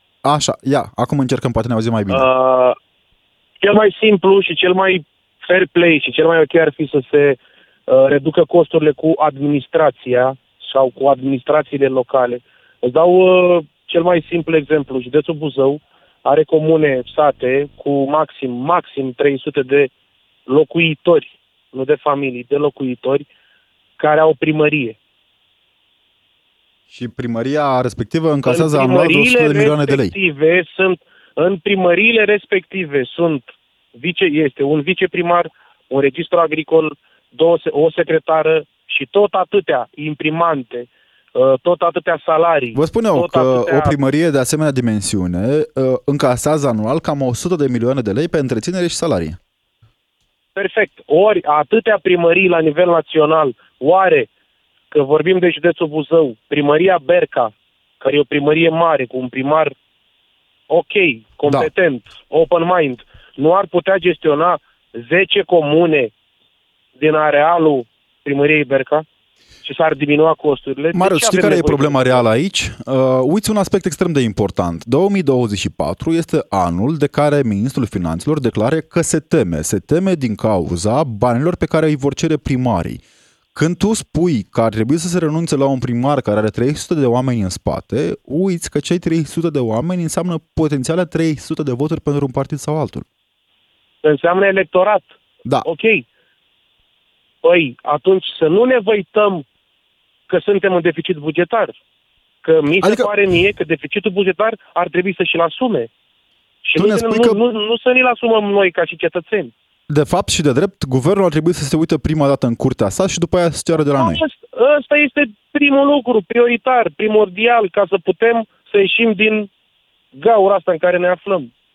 Așa, ia, acum încercăm, poate ne auzim mai bine. Uh, cel mai simplu și cel mai fair play și cel mai ok ar fi să se uh, reducă costurile cu administrația sau cu administrațiile locale. Îți dau uh, cel mai simplu exemplu. Județul Buzău are comune, sate, cu maxim, maxim 300 de locuitori, nu de familii, de locuitori, care au primărie. Și primăria respectivă încasează în anual vreo 100 de primăriile milioane de lei. respective Sunt, în primăriile respective sunt vice, este un viceprimar, un registru agricol, două, se- o secretară și tot atâtea imprimante, uh, tot atâtea salarii. Vă spun eu tot că atâtea- o primărie de asemenea dimensiune uh, încasează anual cam 100 de milioane de lei pe întreținere și salarii. Perfect. Ori atâtea primării la nivel național, oare că vorbim de județul Buzău, primăria Berca, care e o primărie mare, cu un primar ok, competent, da. open mind, nu ar putea gestiona 10 comune din arealul primăriei Berca și s-ar diminua costurile? De Marius, ce știi avem care e nevoie de- problema reală aici? Uh, uiți un aspect extrem de important. 2024 este anul de care ministrul finanțelor declare că se teme. Se teme din cauza banilor pe care îi vor cere primarii. Când tu spui că ar trebui să se renunțe la un primar care are 300 de oameni în spate, uiți că cei 300 de oameni înseamnă potențiale 300 de voturi pentru un partid sau altul. Înseamnă electorat. Da, Ok. Păi, atunci să nu ne văităm că suntem în deficit bugetar. Că mi se Adică- pare mie că deficitul bugetar ar trebui să și-l asume. Și Tu nu, ne să- spui nu, că- nu, nu să ni-l asumăm noi ca și cetățeni. de fapt și de drept, guvernul ar trebui să se uite prima dată în curtea sa și după aia să ceară de la noi. Ăsta- Ăsta este primul lucru, prioritar, primordial, ca să putem să ieșim din gaura asta în care ne aflăm.